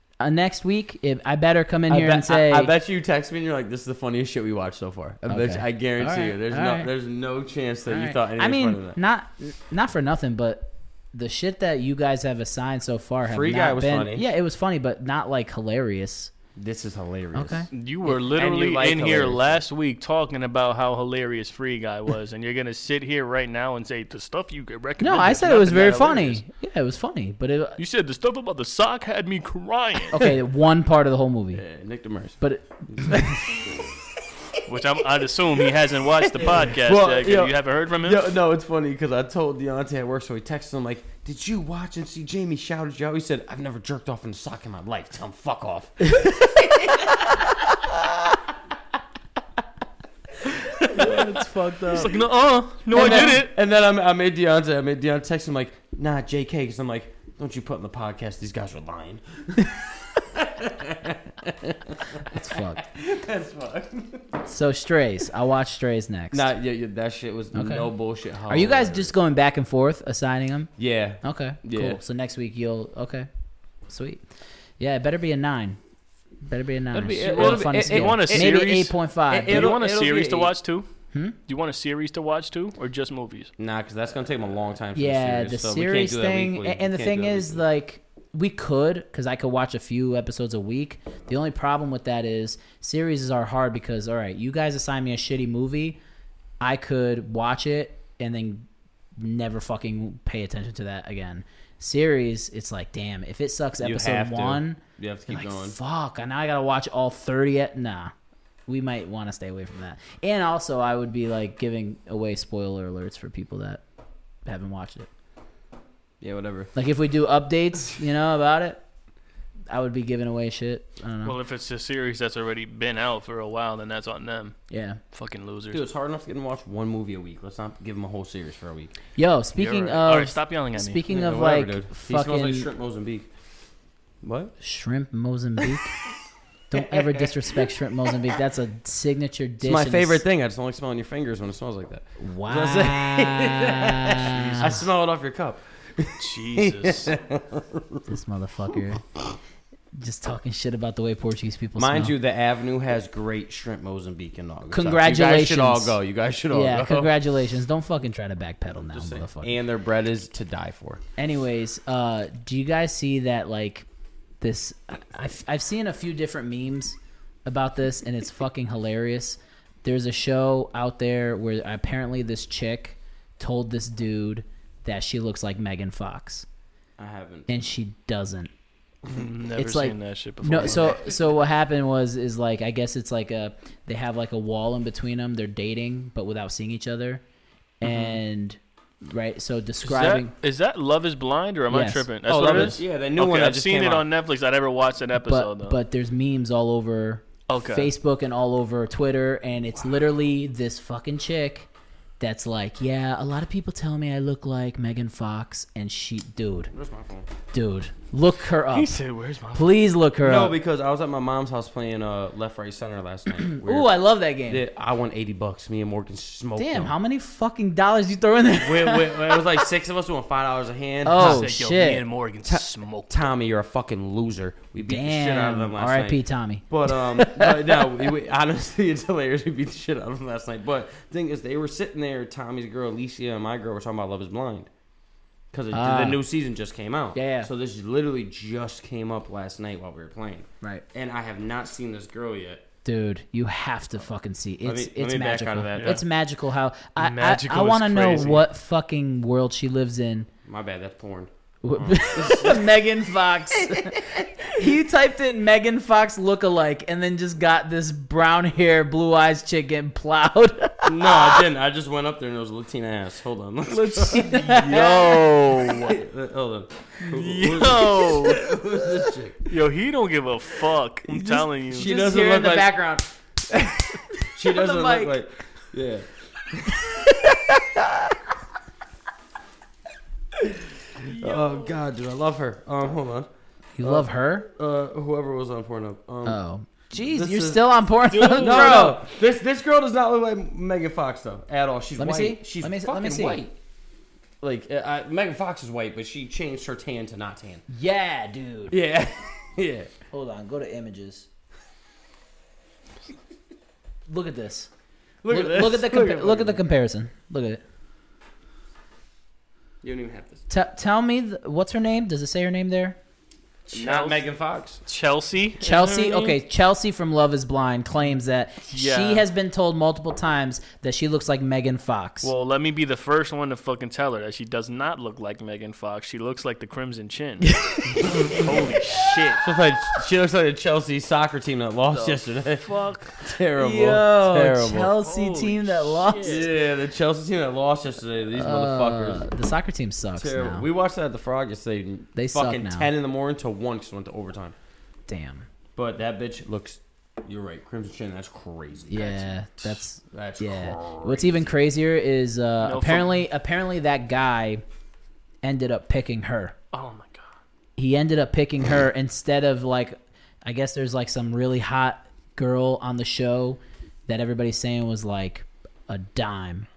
uh, next week. It, I better come in I here bet- and say. I, I bet you text me and you're like, "This is the funniest shit we watched so far." I, bet Okay. you- I guarantee All right, you, there's all no, right. there's no chance that you Alright. thought anything I funny mean, of that. not not for nothing, but the shit that you guys have assigned so far have Free not Guy was been, funny. Yeah, it was funny, but not like hilarious. This is hilarious. Okay. You were literally like in here hilarious. last week talking about how hilarious Free Guy was, and you're gonna sit here right now and say the stuff you could recommend. No, I is said it was nothing very that funny. hilarious." Yeah, it was funny, but it You said the stuff about the sock had me crying, okay, one part of the whole movie. Yeah, Nick DeMers. But it, which I'm, I'd assume he hasn't watched the podcast. Well, yet, 'cause yo- you haven't heard from him. Yo, no, it's funny because I told Deontay at work, so he texted him like, Did you watch and see Jamie shouted you out? He said, I've never jerked off in a sock in my life. Tell him fuck off. It's fucked up. It's like, no, uh, no, I and then, did it. And then I'm, I made Deontay. I made Deontay text him like, nah, JK, because I'm like, don't you put in the podcast. These guys are lying. It's fucked. That's fucked. So strays. I'll watch strays next. Nah, yeah, yeah, that shit was no bullshit. Are you guys hilarious. just going back and forth assigning them? Yeah. Okay. Yeah. Cool. So next week you'll okay. Sweet. Yeah, it better be a nine. Better be a nine. That'd be- Sure, it- we'll it'll find be- us it- it- again. want a Maybe series. eight point five. It- Do you it'll- want a it'll be series to eight. Hmm? watch too? Do you want a series to watch too, or just movies? Nah, because that's gonna take them a long time. For yeah, the series, so we can't series do that thing. weekly. a- And the We can't thing do that is, weekly. like, we could because I could watch a few episodes a week. The only problem with that is series are hard because all right, you guys assign me a shitty movie, I could watch it and then never fucking pay attention to that again. Series, it's like, damn, if it sucks You episode have to. one, you have to I'm keep like, going. Fuck, and now I gotta watch all thirty. Yet, nah, we might want to stay away from that. And also, I would be like giving away spoiler alerts for people that haven't watched it. Yeah, whatever. Like if we do updates, you know, about it, I would be giving away shit. I don't know. Well, if it's a series that's already been out for a while, then that's on them. yeah. Fucking losers. Dude, it's hard enough to get them to watch one movie a week. Let's not give them a whole series for a week. Yo, You're speaking right. of all right, stop yelling at me. speaking Yeah, of whatever, like dude. he fucking smells like shrimp. shrimp Mozambique. What? Mozambique. don't ever disrespect shrimp Mozambique. That's a signature dish. It's my and it's- favorite thing. I just don't like smelling your fingers when it smells like that. Wow. I smell it off your cup. Jesus. this motherfucker. Just talking shit about the way Portuguese people Mind smell. you, the Avenue has great shrimp Mozambique in August. You guys Congratulations. should all go. You guys should all yeah, go. congratulations. Don't fucking try to backpedal now, Just saying. motherfucker. And their bread is to die for. Anyways, uh, do you guys see that like this? I've, I've seen a few different memes about this, and it's fucking hilarious. There's a show out there where apparently this chick told this dude that she looks like Megan Fox, I haven't. and she doesn't. Never It's seen like- that shit before. No, so so what happened was is like I guess it's like a they have like a wall in between them. They're dating but without seeing each other, and right. Mm-hmm. So Is that, describing is that Love Is Blind or am I Yes. tripping? That's Oh, what Love it Is- is. yeah, that new okay, one that I've just seen came it out. on Netflix. I never watched an episode but though. but there's memes all over Okay. Facebook and all over Twitter, and it's literally this fucking chick that's like, yeah, a lot of people tell me I look like Megan Fox, and she, dude, Where's my phone? dude, look her up. said, "Where's my?" Please look her No, up. because I was at my mom's house playing uh, left, right, center last night. We were- Ooh, I love that game. Yeah, I won eighty bucks. Me and Morgan smoked. Damn, them. how many fucking dollars you throw in there? We- we- it was like six of us. We won five dollars a hand. Oh Said, Yo, me shit! and Morgan smoked. Tommy, you're a fucking loser. We beat the shit out of Damn. them last R.I.P. night. Tommy. But um, but no, we, we, honestly, it's hilarious. We beat the shit out of them last night. But thing is, they were sitting there. Tommy's girl, Alicia, and my girl were talking about Love Is Blind because Ah. the new season just came out. Yeah, yeah. So this literally just came up last night while we were playing, Right, and I have not seen this girl yet. dude, you have to fucking see. It's me- let it's me back magical. out of that. It's magical how I Magical I, I is want to know crazy. what fucking world she lives in. My bad. That's porn. Megan Fox. he typed in Megan Fox lookalike and then just got this brown hair, blue eyes chick getting plowed. No, I didn't. I just went up there and it was a Latina ass. Hold on. Let's, Let's see. Yo, uh, hold on. Who- who- yo, who's this chick? yo, he don't give a fuck. I'm telling you. she- Just doesn't here look in the like- background. She doesn't look mic. like. Yeah. oh God, dude, I love her. Um, hold on. You love her? Uh, whoever was on Pornhub. Um, Oh. Jeez, This you're is- still on porn. no, no, this this girl does not look like Megan Fox though at all. She's Let me white. see. She's Let me- let fucking me see. white. Like uh, I, Megan Fox is white, but she changed her tan to not tan. Yeah, dude. Yeah, yeah. Hold on, go to images. Look at this. Look, at this. Look at the compa- look, at the this. comparison. Look at it. You don't even have this. T- tell me th- what's her name? Does it say her name there? Not Megan Fox. Chelsea. is Chelsea, her name? okay, Chelsea from Love is Blind claims that Yeah. she has been told multiple times that she looks like Megan Fox. Well, let me be the first one to fucking tell her that she does not look like Megan Fox. She looks like the Crimson Chin. Holy shit. She looks like, she looks like a Chelsea soccer team that lost yesterday. Fuck. Terrible. Yo, Terrible. Chelsea Holy team that shit. lost. Yeah, the Chelsea team that lost yesterday. These Uh, motherfuckers. the soccer team sucks Terrible. now. We watched that at the Frog yesterday. They suck fucking now. ten in the morning to one because went to overtime. Damn. But that bitch looks. You're right, Crimson Chin. That's crazy. Yeah, that's That's yeah. crazy. What's even crazier is uh, No, apparently apparently that guy ended up picking her. Oh my god. he ended up picking her instead of like I guess there's like some really hot girl on the show that everybody's saying was like a dime.